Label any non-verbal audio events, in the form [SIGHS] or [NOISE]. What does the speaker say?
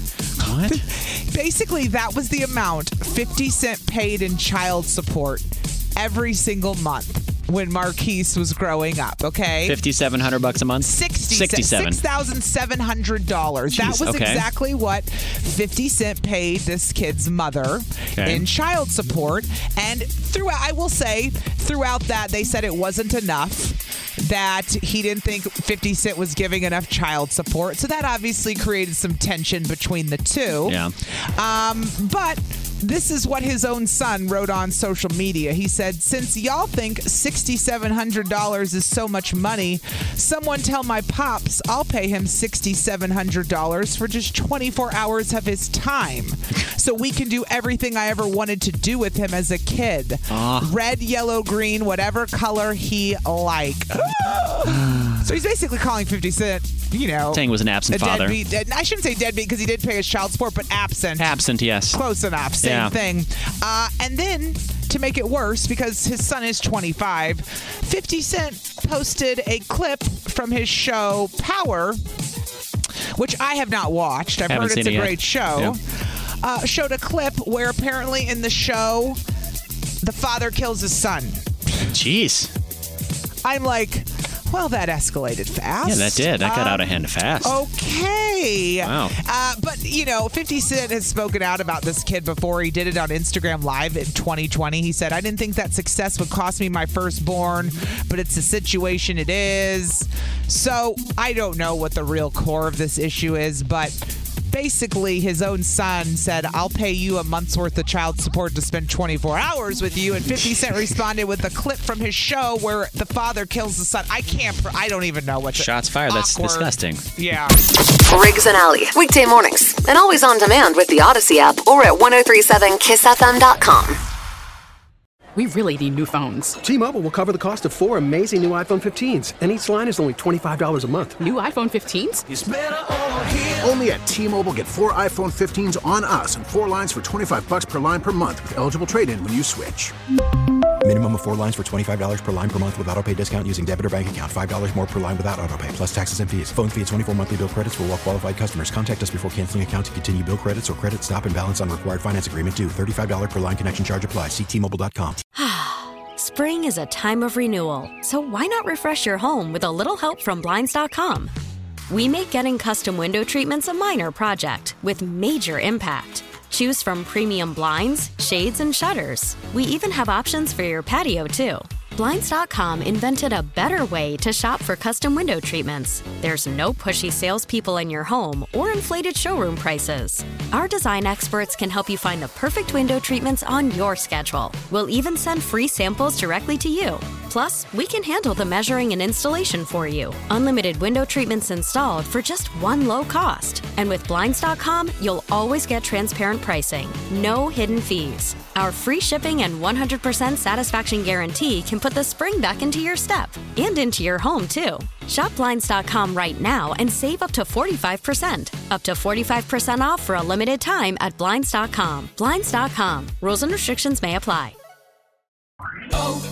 What? Basically, that was the amount 50 Cent paid in child support every single month when Marquise was growing up, okay? Fifty-seven hundred bucks a month. 60 Sixty-seven. $6,700. that Jeez, was okay. exactly what 50 Cent paid this kid's mother Okay. in child support. And throughout, I will say, throughout that, they said it wasn't enough. That he didn't think 50 Cent was giving enough child support. So that obviously created some tension between the two. Yeah. Um, but this is what his own son wrote on social media. He said, Since y'all think $6,700 is so much money, someone tell my pops I'll pay him $6,700 for just 24 hours of his time so we can do everything I ever wanted to do with him as a kid Ah. red, yellow, green, whatever color he [SIGHS] like. so he's basically calling 50 Cent, you know. Saying he was an absent a father. deadbeat- dead- I shouldn't say deadbeat because he did pay his child support, but absent. Absent. Yes. Close enough. Same Yeah. thing. Uh, and then to make it worse, because his son is 25, 50 Cent posted a clip from his show Power, which I have not watched. I've Haven't heard seen it's a it yet. great show. Uh, showed a clip where apparently in the show, the father kills his son. Jeez. I'm like, well, that escalated fast. Yeah, that did. Uh, That got out of hand fast. Okay. Wow. Uh, but, you know, 50 Cent has spoken out about this kid before. He did it on Instagram Live in 2020. He said, I didn't think that success would cost me my firstborn, but it's the situation it is. So I don't know what the real core of this issue is, but. Basically, his own son said, I'll pay you a month's worth of child support to spend 24 hours with you. And 50 Cent responded with a clip from his show where the father kills the son. I can't, pr- I don't even know what the- Shots fired. That's Awkward. disgusting. Yeah. Riggs and Alley, weekday mornings, and always on demand with the Odyssey app or at 1037kissfm.com. We really need new phones. T-Mobile will cover the cost of four amazing new iPhone 15s, and each line is only twenty-five dollars a month. New iPhone 15s? Only at T-Mobile, get four iPhone 15s on us and four lines for 25 bucks per line per month with eligible trade-in when you switch. Minimum of four lines for $25 per line per month with auto pay discount using debit or bank account. $5 more per line without auto pay, plus taxes and fees. Phone fee at 24 monthly bill credits for all qualified customers. Contact us before canceling account to continue bill credits or credit stop and balance on required finance agreement due. $35 per line connection charge apply. Ctmobile.com. Spring is a time of renewal, so why not refresh your home with a little help from Blinds.com? We make getting custom window treatments a minor project with major impact. Choose from premium blinds, shades, and shutters. We even have options for your patio, too. Blinds.com invented a better way to shop for custom window treatments. There's no pushy salespeople in your home or inflated showroom prices. Our design experts can help you find the perfect window treatments on your schedule. We'll even send free samples directly to you. Plus, we can handle the measuring and installation for you. Unlimited window treatments installed for just one low cost. And with Blinds.com, you'll always get transparent pricing, no hidden fees. Our free shipping and 100% satisfaction guarantee can put the spring back into your step and into your home, too. Shop Blinds.com right now and save up to 45%. Up to 45% off for a limited time at Blinds.com. Blinds.com. Rules and restrictions may apply.